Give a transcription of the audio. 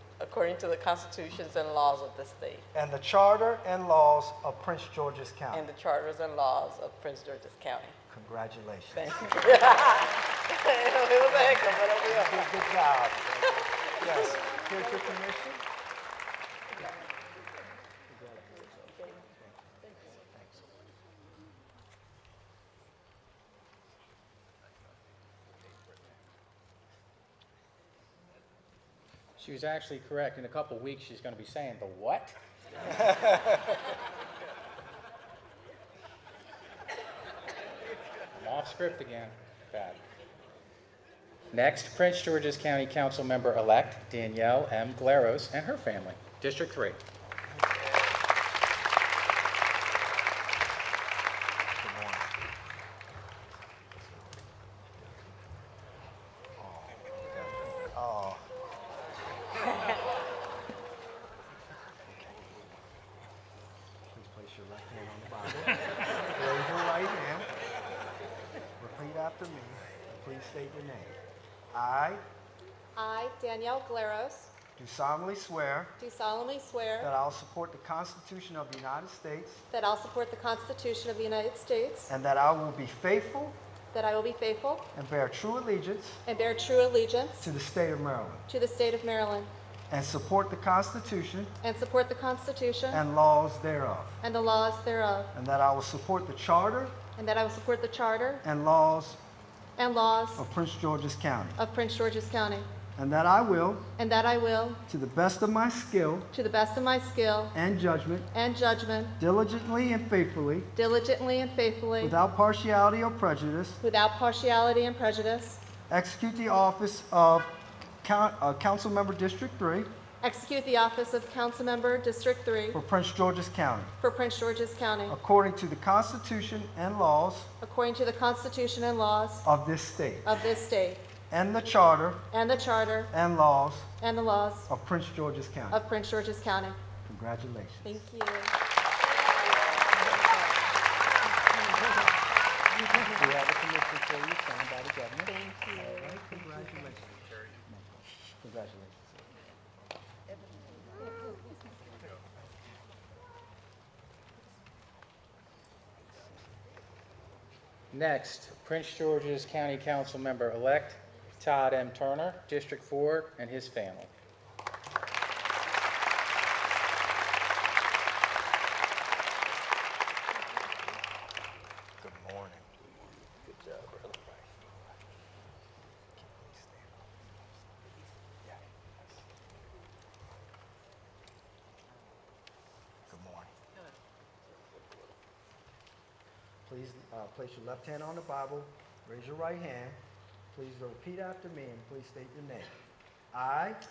according to the constitutions and laws of the state and the Charter and laws of Prince George's County. and the charters and laws of Prince George's County. Congratulations. Thank you. It was a hiccup, but it'll be okay. Good, good job. Yes. Here's your commission. She was actually correct. In a couple weeks, she's going to be saying, The what? I'm off script again. Bad. Next, Prince George's County Council member elect Danielle M. Glaros and her family, District 3. Please place your left hand on the Bible. Raise your right hand. Repeat after me. and Please state your name. I I, Danielle Glaros, do solemnly swear do solemnly that swear I will support the Constitution of the United States that I'll support the Constitution of the United States, and that I will be faithful that I will be faithful and bear true allegiance and bear true allegiance to the state of Maryland to the state of Maryland, and support the Constitution and support the Constitution and laws thereof, and the laws thereof, and that I will support the Charter and that I will support the Charter and laws and laws of Prince George's County, of Prince George's County, and that I will, and that I will, to the best of my skill to the best of my skill and judgment, and judgment, diligently and faithfully, diligently and faithfully, without partiality or prejudice, without partiality and prejudice, execute the office of coun- uh, Council Member District 3 execute the office of Councilmember District 3 for Prince George's County, for Prince George's County, according to the Constitution and laws according to the Constitution and laws of this state, of this state and the Charter and the charter and laws and the laws of Prince George's County. of Prince George's County. Congratulations. Thank you. We have a commission for you, signed by the governor. Thank you. Congratulations. Next, Prince George's County Council member-elect Todd M. Turner, District 4, and his family. Good morning. Good job, brother. Good morning. Please, uh, place your left hand on the Bible, raise your right hand. Please repeat after me and please state your name. I